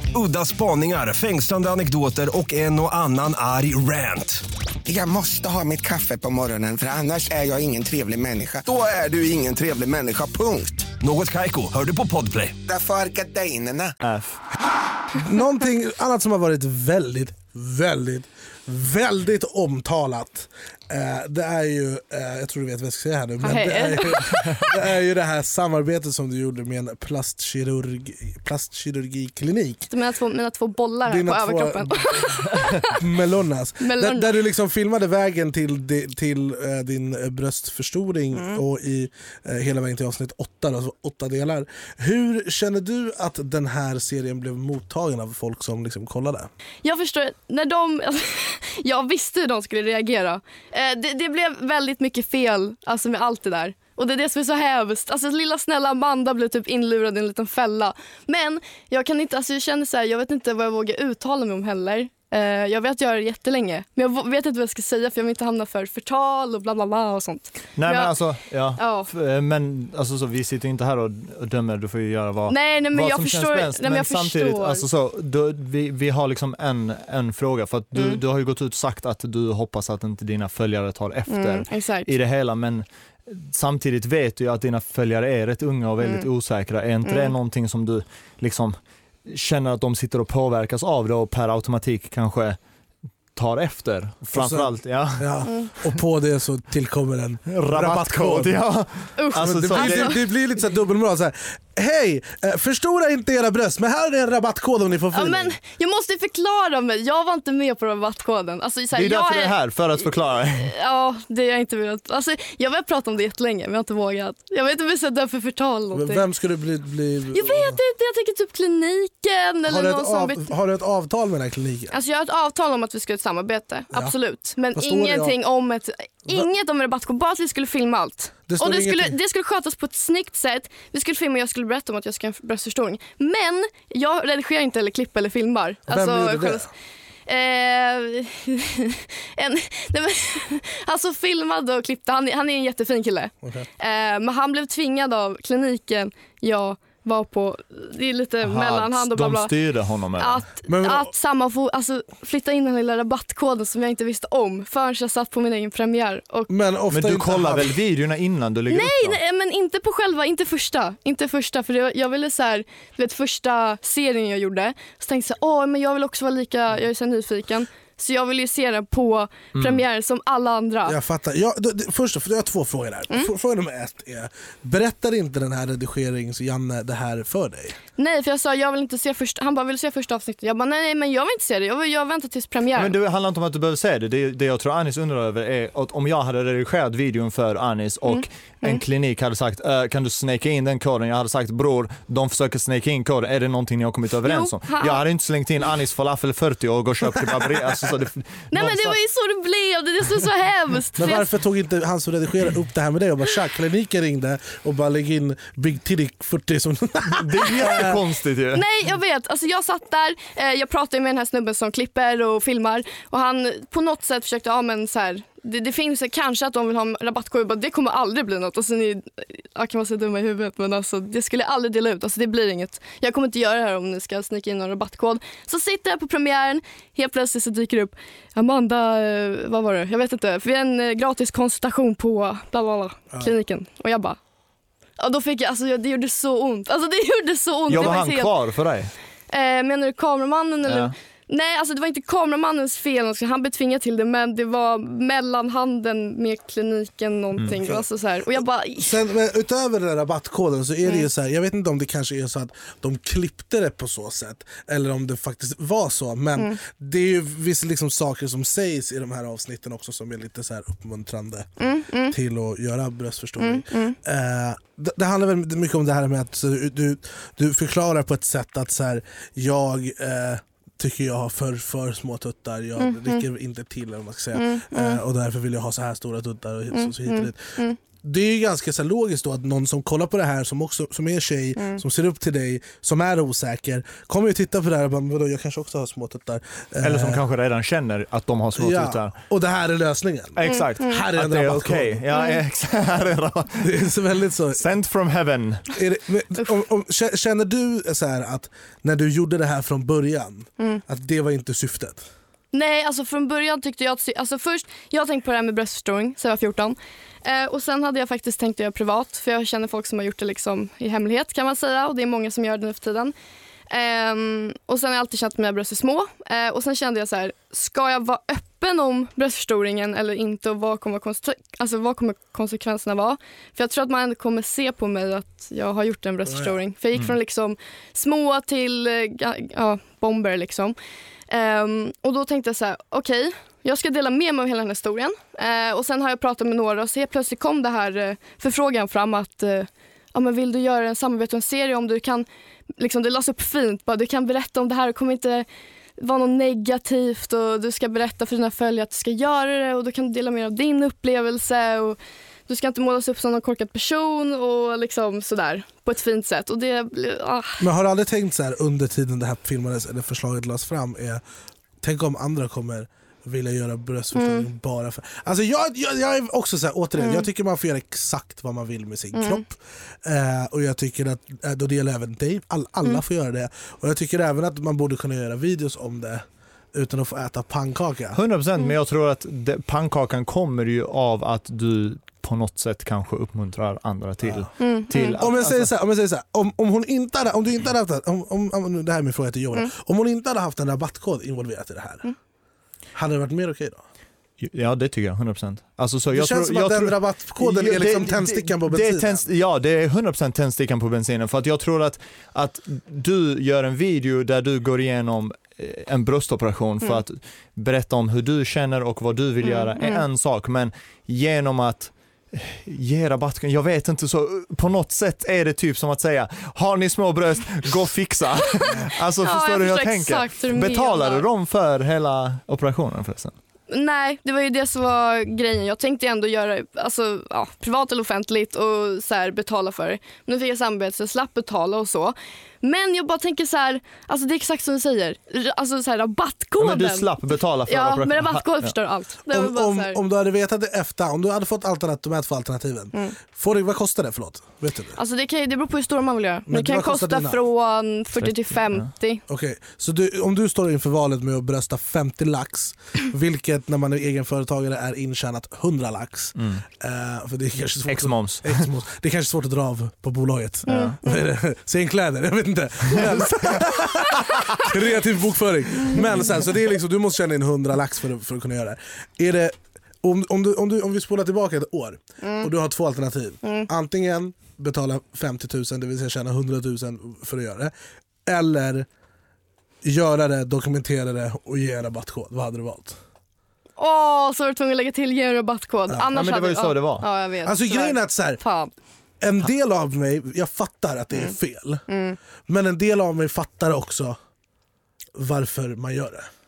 Udda spaningar, fängslande anekdoter och en och annan arg rant. Jag måste ha mitt kaffe på morgonen för annars är jag ingen trevlig människa. Då är du ingen trevlig människa, punkt. Något Kaiko, hör du på Podplay. Därför är gardinerna. F. Någonting annat som har varit väldigt, väldigt, väldigt omtalat. Eh, det är ju, eh, jag tror du vet vad jag ska säga här nu, men det är, ju, det är ju det här samarbetet som du gjorde med en plastkirurg, plastkirurgiklinik. Mina två, mina två bollar här Dina på två- överkroppen. Melonas. Där, Melonas. där du liksom filmade vägen till, till eh, din bröstförstoring Mm. och i hela vägen till avsnitt åtta, alltså åtta delar. Hur känner du att den här serien blev mottagen av folk som liksom kollade? Jag förstår, när de, jag visste hur de skulle reagera. Eh, det, det blev väldigt mycket fel alltså med allt det där. Och det är det som är så hemskt. Alltså lilla snälla Amanda blev typ inlurad i en liten fälla. Men jag kan inte, alltså jag känner så här, jag vet inte vad jag vågar uttala mig om heller. Eh, jag vet göra det jättelänge. Men jag vet inte vad jag ska säga för jag vill inte hamna för förtal och bla bla bla och sånt. Nej men Ja. alltså, ja. Ja. Eh, Men alltså så, vi sitter inte här och dömer, du får ju göra vad, Nej, nej men vad jag som förstår. känns bäst. nej, men jag samtidigt, förstår. alltså så, du, vi, vi har liksom en, en fråga för att du, Mm. du har ju gått ut och sagt att du hoppas att inte dina följare tar efter mm, i det hela men samtidigt vet du ju att dina följare är rätt unga och väldigt Mm. osäkra. Är inte det Mm. någonting som du liksom känner att de sitter och påverkas av det och per automatik kanske tar efter? Framförallt, ja. Ja. Mm. Och på det så tillkommer en Rabattkod, ja. Usch. Alltså, det, blir, det- det, blir lite så dubbelmoral. Så här, Hej! Eh, förstora inte era bröst men här är en rabattkod om ni får Ja, feeling. men jag måste förklara mig. Jag var inte med på rabattkoden. Alltså, så här, Det är därför jag du är här, för att förklara. Ja, det har jag inte velat. Alltså, jag har prata om det jättelänge men jag har inte vågat. Jag vet inte om jag ska dö för förtal någonting. Vem ska du bli? bli Jag vet inte, jag tänker typ kliniken har, eller du någon ett som av, vet... har du ett avtal med den här kliniken? Alltså jag har ett avtal om att vi ska ha ett samarbete, Ja. absolut. Men ingenting om ett, inget om rabattkod, bara att vi skulle filma allt. Det och det skulle, det skulle skötas på ett snyggt sätt. Vi skulle filma och jag skulle berätta om att jag ska ha en bröstförstoring. Men jag redigerar inte eller klipper eller filmar. Vem gjorde det? Eh, en, nej men, alltså filmade och klippte, han, är- han är en jättefin kille. Okej. Eh, men han blev tvingad av kliniken jag var på, det är lite mellanhand och bla de bla. styrde honom eller? Att, Men att sammanfo- alltså, flytta in den lilla rabattkoden som jag inte visste om förrän jag satt på min egen premiär. Och, Men, ofta Men du kollar han- väl videorna innan du lägger upp dem? nej, men inte på själva, inte första. Inte första för det, jag ville så här, du vet första serien jag gjorde, så tänkte jag åh men jag vill också vara lika, jag är så nyfiken. Så jag vill ju se den på Mm. premiären som alla andra. Jag fattar. Jag, d- d- först, för jag har två frågor här. Mm. Fråga nummer ett är, berättar inte den här redigerings-Janne det här för dig? Nej för jag sa jag vill inte se första, han bara vill se första avsnittet? Jag bara nej, nej men jag vill inte se det, jag, vill, jag väntar tills premiären. Men det handlar inte om att du behöver säga det. Det, det jag tror Anis undrar över är att om jag hade redigerat videon för Anis och Mm. en klinik hade sagt "Äh, kan du snaka in den koden? Jag hade sagt bror, de försöker snaka in koden. Är det någonting ni har kommit överens Jo, om? ha- Jag hade inte slängt in Anis falafel 40 och gått och köpt kebaberi. Alltså, så det, nej men det var ju så det blev, det är så hemskt. Men varför tog inte han som redigerade upp det här med dig och bara tja, kliniken ringde och bara lägg in Big Titty 40 som... det är jättekonstigt ju. Nej jag vet, alltså jag satt där, eh, jag pratade med den här snubben som klipper och filmar och han på något sätt försökte, ja men så här, det, det finns kanske att de vill ha en rabattkod, bara, det kommer aldrig bli något. Alltså, ni jag kan vara så dumma i huvudet men alltså, det skulle jag aldrig dela ut. Alltså, det blir inget. Jag kommer inte göra det här om ni ska snicka in någon rabattkod. Så sitter jag på premiären, helt plötsligt så dyker det upp Amanda, eh, vad var det? Jag vet inte. För en eh, gratis konsultation på bla bla bla, kliniken. Och jag bara Ja, då fick jag, alltså, det gjorde så ont. Alltså, det gjorde så ont. Jobbar Det var han helt- kvar för dig? Eh, menar du kameramannen eller? Ja. Nej, alltså det var inte kameramannens fel. Alltså, Han blev tvingad till det men det var mellanhanden med kliniken någonting. Mm. Alltså, så här. Och jag bara... Sen, men utöver den rabattkoden så är det Mm. ju så här, jag vet inte om det kanske är så att de klippte det på så sätt eller om det faktiskt var så. Men Mm. det är ju vissa liksom saker som sägs i de här avsnitten också som är lite så här uppmuntrande Mm, till att göra bröstförstoring. Eh, det, det handlar väl mycket om det här med att du, du förklarar på ett sätt att så här, jag eh, tycker jag har för, för små tuttar, jag Mm, räcker inte till eller vad man ska säga. Eh, och därför vill jag ha så här stora tuttar och så, så hit och dit. Det är ju ganska så logiskt då att någon som kollar på det här som, också, som är en tjej, som ser upp till dig, som är osäker, kommer ju titta på det här och bara "Men vadå, jag kanske också har små tuttar. Eh, Eller som kanske redan känner att de har små ja. Och det här är lösningen. Exakt. Här är en rabattkod. okej. Ja, exakt. Här är rabatt. Det är så väldigt så. Sent from heaven. Är det, men, om, om, kä- känner du så här att när du gjorde det här från början, att det var inte syftet? Nej, alltså från början tyckte jag att... Alltså först, jag har tänkt på det här med bröstförstoring sen jag var 14. Eh, och sen hade jag faktiskt tänkt att göra privat för jag känner folk som har gjort det liksom i hemlighet kan man säga och det är många som gör det nu för tiden. Ehm, och sen har jag alltid känt att mina bröst är små. Eh, och sen kände jag så här, ska jag vara öppen om bröstförstoringen eller inte och vad kommer, alltså, vad kommer konsekvenserna vara? För jag tror att man ändå kommer se på mig att jag har gjort en bröstförstoring. För jag gick från liksom små till eh, ja, bomber liksom. Ehm, och då tänkte jag så här, okej, jag ska dela med mig av hela den här historien. Eh, och sen har jag pratat med några och så helt plötsligt kom det här eh, förfrågan fram att eh, ja, men vill du göra en samarbete och en serie om du kan, liksom, det lades upp fint, bara, du kan berätta om det här, det kommer inte vara något negativt och du ska berätta för dina följare att du ska göra det och du kan dela med dig av din upplevelse och du ska inte målas upp som någon korkad person och liksom sådär på ett fint sätt. Och det, ah. Men har du aldrig tänkt så här under tiden det här filmades eller förslaget lades fram, är, tänk om andra kommer vilja göra bröstförstoring Mm. bara för... Alltså jag, jag, jag är också så här, återigen, jag tycker man får göra exakt vad man vill med sin Mm. kropp. Eh, och jag tycker att, eh, då det gäller även dig, all, alla Mm. får göra det. Och jag tycker även att man borde kunna göra videos om det utan att få äta pannkaka. 100% Mm. men jag tror att det, pannkakan kommer ju av att du på något sätt kanske uppmuntrar andra till. Mm. till Om jag säger alltså, så här, om, jag säger så här, om, om, hon inte hade, om du inte hade haft om, om, om, det här är min fråga till Johan. Mm. Om hon inte hade haft en rabattkod involverat i det här, hade det varit mer okej då? Ja det tycker jag, 100%. Alltså, så Det jag känns tror, som jag att den tror, rabattkoden Ja, är liksom det- tändstickan på bensinen. tänds, ja, det är 100% tändstickan på bensinen. För att jag tror att, att du gör en video där du går igenom eh, en bröstoperation för att berätta om hur du känner och vad du vill göra är en sak. Men genom att ge rabatt, jag vet inte, så på något sätt är det typ som att säga, har ni små bröst, gå och fixa. alltså Ja, förstår jag du hur jag tänker? hur Betalade menar. de för hela operationen förresten? Nej, det var ju det som var grejen. Jag tänkte ändå göra alltså, ja, privat eller offentligt och så här, betala för det. Men nu fick jag samarbete så jag slapp betala och så. Men jag bara tänker så här, alltså det är exakt som du säger, alltså så här, Ja, rabattkoden. men du slapp betala för Ja, men rabattkoden Ja. förstör allt. Om, om, om du hade vetat det efter, om du hade fått alternat, de här två alternativen, får det, vad kostar det? Förlåt, vet du det? Alltså det, kan, det beror på hur stor man vill göra. Men det kan kosta dina? från 40 till 50. Okej, så du, om du står inför valet med att brösta 50 lax, vilket när man är egenföretagare är intjänat 100 lax. Mm. Eh, för det är kanske svårt Ex-moms. Att, ex-moms. det är kanske svårt att dra av på bolaget. Mm. Vad är det? Scenkläder, jag vet inte. Men, kreativ bokföring. Men sen, så det är liksom, du måste tjäna in 100 lax för, att- för att kunna göra det. Är det om, om, du, om, du, om vi spolar tillbaka ett år och du har två alternativ. Antingen betala 50 000, det vill säga tjäna 100 000 för att göra det. Eller göra det, dokumentera det och ge en rabattkod. Vad hade du valt? Åh, så var du tvungen att lägga till ge en rabattkod. Annars Ja, men det hade, var ju så ja, det var. Ja, jag vet. Alltså grejen är att så här. En del av mig, jag fattar att det är fel. Men en del av mig fattar också varför man gör det.